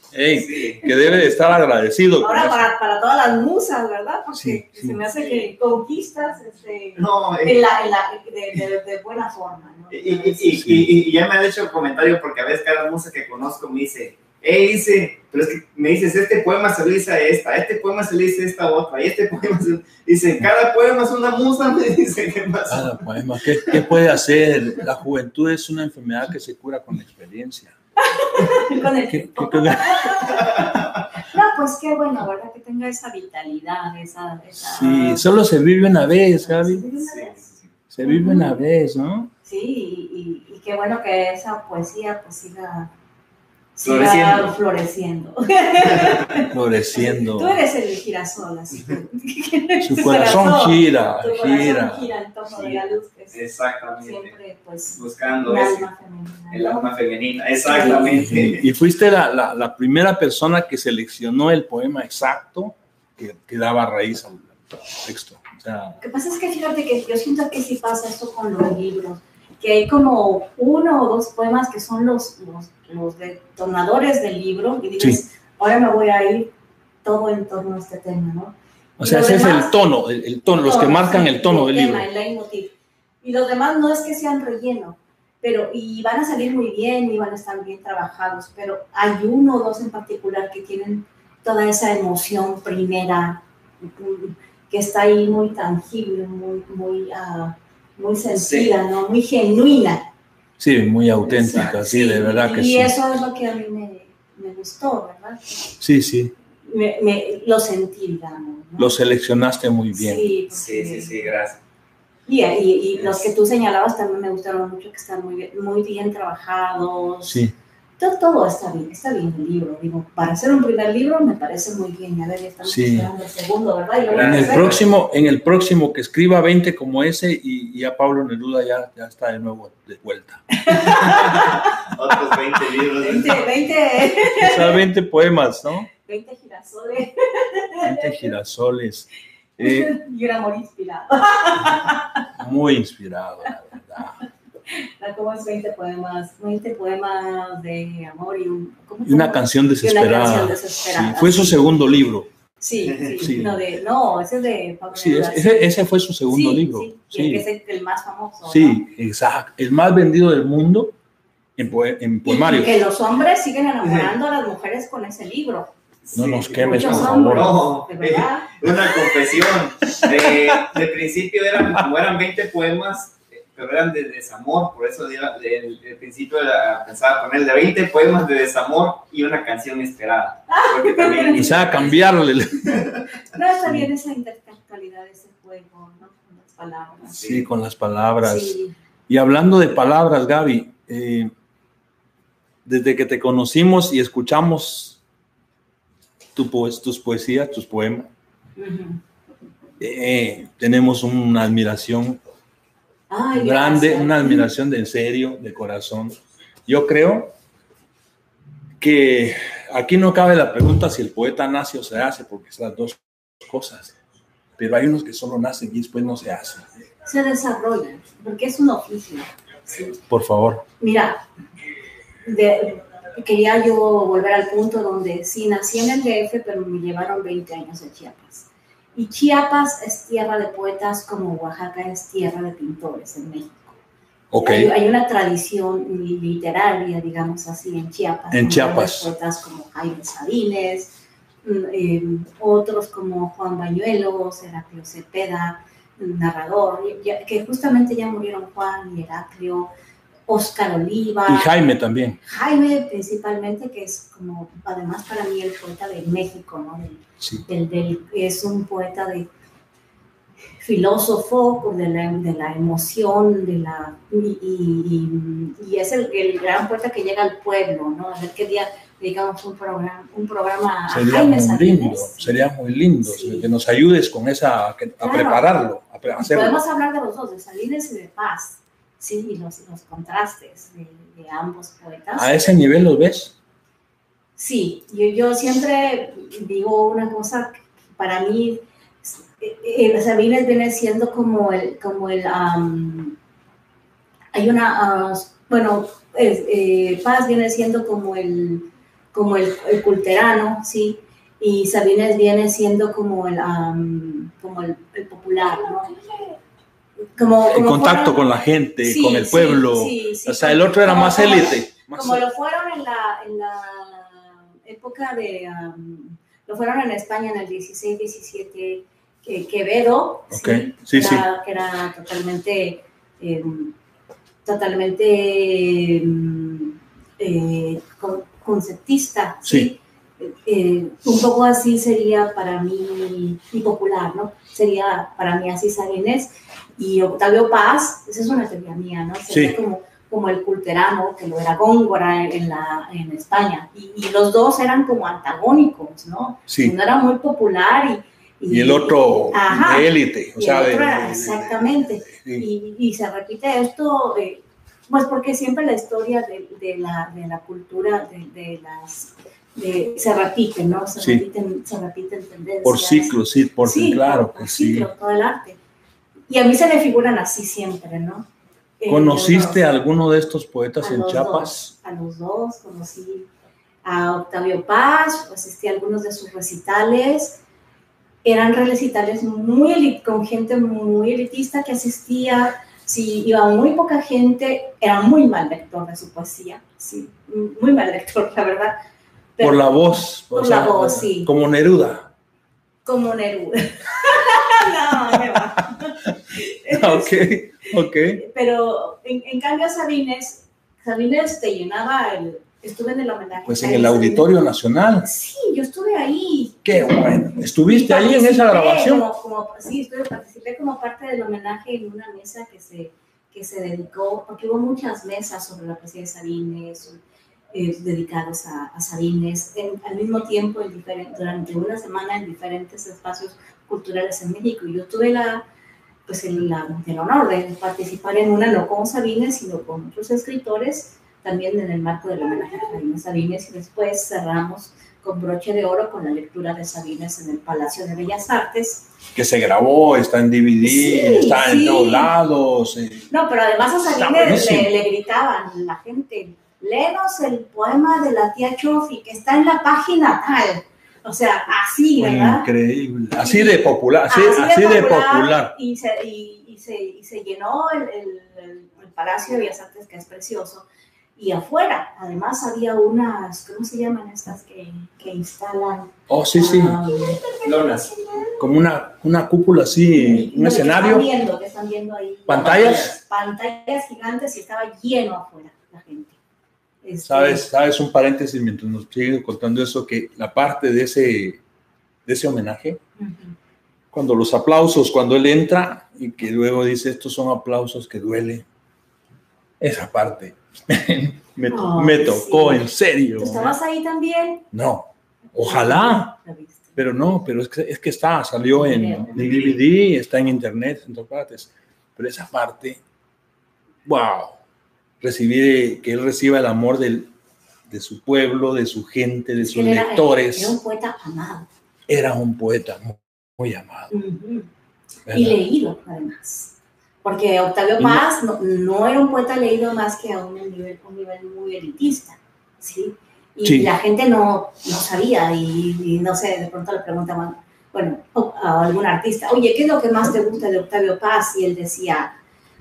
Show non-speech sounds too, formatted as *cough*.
Ey, Sí. que debe de estar agradecido. con Ahora eso. para, para todas las musas, ¿verdad? Porque Sí, sí. se me hace que conquistas este, No, eh, en la- en la- de, de- de buena forma, ¿no? Y, y- y- y- y ya me han hecho el comentario porque a veces cada musa que conozco me dice, eh, dice, pero es que me dices, este poema se le dice a esta, este poema se le dice a esta otra, y este *laughs* poema se Dice, cada poema es una musa, *laughs* me dice, ¿qué pasa? Cada poema, pues, ¿Qué, qué puede hacer? La juventud es una enfermedad que se cura con la experiencia. Con el ¿Qué- qué- tiempo. qué- No, pues qué bueno, ¿verdad? Que tenga esa vitalidad, esa... esa Sí, solo se vive una vez, Gaby. Sí, Sí, sí, sí. Se vive una vez, ¿no? Sí, y, y- y qué bueno que esa poesía pues siga... Floreciendo. siga floreciendo. Tú Floreciendo. eres el girasol, así que... *laughs* Su tu corazón corazón, gira, tu corazón gira. gira en torno de la luz, que es Exactamente. siempre pues Buscando el ese, alma femenina. el ¿no? alma femenina. Exactamente. Y, y fuiste la, la- la primera persona que seleccionó el poema exacto que, que daba raíz al texto. O sea, Lo que pasa es que fíjate que yo siento que sí pasa esto con los libros, que hay como uno o dos poemas que son los, los, los detonadores del libro y dices, ahora me voy a ir todo en torno a este tema, ¿no? o sea, Lo ese es el demás- tono, el, el tono, los que Tono, marcan sí, el tono del tema, libro. el leitmotiv. Y los demás no es que sean relleno, pero y van a salir muy bien y van a estar bien trabajados, pero hay uno o dos en particular que tienen toda esa emoción primera mm, que está ahí muy tangible, muy muy ah, muy sentida, ¿no? Muy genuina. Sí, muy auténtica, Exacto. sí, de verdad que y sí. eso es lo que a mí me, me gustó, ¿verdad? Sí, sí, Me, me- lo sentí, digamos. ¿no? lo seleccionaste muy bien. Sí, Sí, sí, porque- sí, gracias. Y, y- y los que tú señalabas también me gustaron mucho, que están muy bien, muy bien trabajados. Sí, To- Todo, está bien, está bien el libro. Digo, para hacer un primer libro me parece muy bien. A ver, ya estamos Sí. esperando el segundo, ¿verdad? Y luego en el tercero. próximo, en el próximo que escriba 20 como ese y y ya Pablo Neruda ya, ya está de nuevo de vuelta. Otros 20 *laughs* libros. *laughs* 20, 20, O sea, 20 poemas, ¿no? 20 girasoles 20 girasoles. Eh, *laughs* y un amor inspirado. muy inspirado, la verdad. La- Ah, ¿Cómo es 20 poemas? 20 poemas de amor y un... ¿cómo Y se una llama? canción desesperada. canción desesperada. Sí, fue su segundo libro. *laughs* Sí, sí, Sí. No, de, no, ese es de Pablo Sí, Neruda, ese, ese fue su segundo Sí, libro. Sí, y el Sí, que es el, el más famoso. ¿no? sí, exacto. El más vendido del mundo en, poe- en Y que poemarios. los hombres siguen enamorando a las mujeres con ese libro. No nos quemes, Muchos por hombres, favor. de verdad. *laughs* Una confesión. De, de principio eran, como eran 20 poemas, eh, pero eran de desamor, por eso diga- de- el, el principio era- pensaba poner de 20 poemas de desamor y una canción esperada. Porque también O sea, cambiarle. No está bien esa intertextualidad, ese juego, ¿no? Con las palabras. Sí, con las palabras. Sí, Y hablando de palabras, Gaby, eh, desde que te conocimos y escuchamos tu poe- tus poesías, tus poemas, ujú. eh, tenemos una admiración Ay, grande, gracias. una admiración de en serio, de corazón. Yo creo que aquí no cabe la pregunta si el poeta nace o se hace, porque son las dos cosas. Pero hay unos que solo nacen y después no se hacen. Mm, Se desarrolla, porque es un oficio. Sí. Por favor. Mira, de- quería yo volver al punto donde sí nací en el DF, pero me llevaron 20 años de Chiapas. Y Chiapas es tierra de poetas como Oaxaca es tierra de pintores en México. Ok. Hay, hay una tradición literaria, digamos así, en Chiapas. En con Chiapas. Poetas como Jaime Sabines, mm, eh, otros como Juan Bañuelos, Heraclio Cepeda, narrador, y- ya- que justamente ya murieron Juan y Heraclio, Óscar Oliva, Y Jaime también. Jaime principalmente, que es como, además para mí, el poeta de México, ¿no? Del- Sí. del- del- es un poeta de filósofo pues, de la, de la emoción de la y, y- y- y es el, el gran poeta que llega al pueblo no a ver qué día digamos un programa un programa a Sería Jaime muy Sabines. lindo, sería muy lindo Sí. que nos ayudes con esa, que- a Claro. prepararlo, a pre- hacerlo. podemos hablar de los dos de Sabines y de Paz sí y los, los contrastes de, de ambos poetas A ese nivel los ves. Sí, yo, yo siempre digo una cosa que para mí, eh, eh, Sabines viene siendo como el, como el, am, hay una, ah, bueno, es, eh, Paz viene siendo como el, como el, el culterano, ¿sí? Y Sabines viene siendo como el, am, como el, el popular, ¿no? Como, En como contacto fueron- con la gente, Sí, con el sí, pueblo. sí, sí, o sea, el otro era como- más como- élite. más como lo fueron en la, en la época de, am, lo fueron en España en el 16-17, que, Quevedo, ¿sí? Ok, sí, que, sí. Era, que era totalmente, em, totalmente em, eh, con- conceptista, ¿sí? eh, un poco así sería para mí, y popular, ¿no? Sería para mí así San Inés y Octavio Paz, esa es una teoría mía, ¿no? Sería Sí. como, como el culterano, que lo era Góngora en, en la, en España. Y, y los dos eran como antagónicos, ¿no? Sí. Uno era muy popular y... Y el otro Ajá. de élite. O y sea, el de- otro de- era de- exactamente. sí. Y, y se repite esto, eh, pues porque siempre la historia de, de la, de la cultura, de, de las... de- se repite, ¿no? Se, Sí. repiten, se repiten tendencias. Por ciclos, sí, por Sí, claro, pues por por ciclo, ciclo. todo el arte. Y a mí se me figuran así siempre, ¿no? Eh, ¿Conociste a los- alguno de estos poetas a en los Chiapas? dos, a los dos, conocí a Octavio Paz, asistí a algunos de sus recitales. Eran recitales muy elit- con gente muy elitista que asistía. Sí, iba muy poca gente. Era muy mal lector de su poesía. Sí, muy mal lector, *laughs* la verdad. Pero Por la voz. o Por sea, la voz, sí. Como *laughs* Neruda. *laughs* Como Neruda. *laughs* no, me va. ok, ok. Pero en, en cambio Sabines, Sabines te llenaba el... Estuve en el homenaje. Pues a en el Sabines. Auditorio Nacional. Sí, yo estuve ahí. Qué bueno. ¿Estuviste ahí en Participé esa grabación? Como, como- sí, estuve, participé como parte del homenaje en una mesa que se, que se dedicó, porque hubo muchas mesas sobre la poesía de Sabines, eh, dedicados a, a Sabines, en- al mismo tiempo en diferen- durante una semana en diferentes espacios culturales en México. Y yo tuve la, pues el, la- el honor de participar en una, no con Sabines, sino con otros escritores, también en el marco del homenaje a Jaime Sabines. Y después cerramos con broche de oro con la lectura de Sabines en el Palacio de Bellas Artes. Que se grabó, está en DVD, Sí, está en sí. todos lados. eh. No, pero además a Está Sabines buenísimo. le, le gritaban la gente, léenos el poema de la tía Chofi que está en la página tal. O sea, así, ¿verdad? Increíble. Así de popular, Mm, así, así de popular. Y se, y, y se, y se llenó el, el- el- el Palacio de Bellas Artes, que es precioso. Y afuera, además, había unas, ¿cómo se llaman estas que, que instalan? Oh, sí, sí. Ah, Lonas. Como una, una cúpula así, un lo que Están escenario. viendo, que están viendo ahí. Pantallas. Pantallas gigantes y estaba lleno afuera la gente. Este, ¿Sabes? ¿Sabes? Un paréntesis mientras nos siguen contando eso, que la parte de ese, de ese homenaje, ujú. cuando los aplausos, cuando él entra y que luego dice, estos son aplausos que duele. Esa parte *laughs* me, to- Ay, me tocó, sí. en serio. ¿Tú estabas ahí también? No, ojalá, ¿La viste? pero no, pero es que, es que está, salió en, Video. en DVD, está en internet, en todas partes. Pero esa parte, wow, recibir, que él reciba el amor del, de su pueblo, de su gente, de sus Él era- lectores, Era un poeta amado. era un poeta muy, muy amado. Ujú. ¿verdad? y leído además. Porque Octavio Paz no, no era un poeta leído más que a un nivel, un nivel muy elitista, ¿sí? Y Sí. la gente no, no sabía y, y no sé, de pronto le preguntaban, bueno, o- a algún artista, oye, ¿qué es lo que más te gusta de Octavio Paz? Y él decía,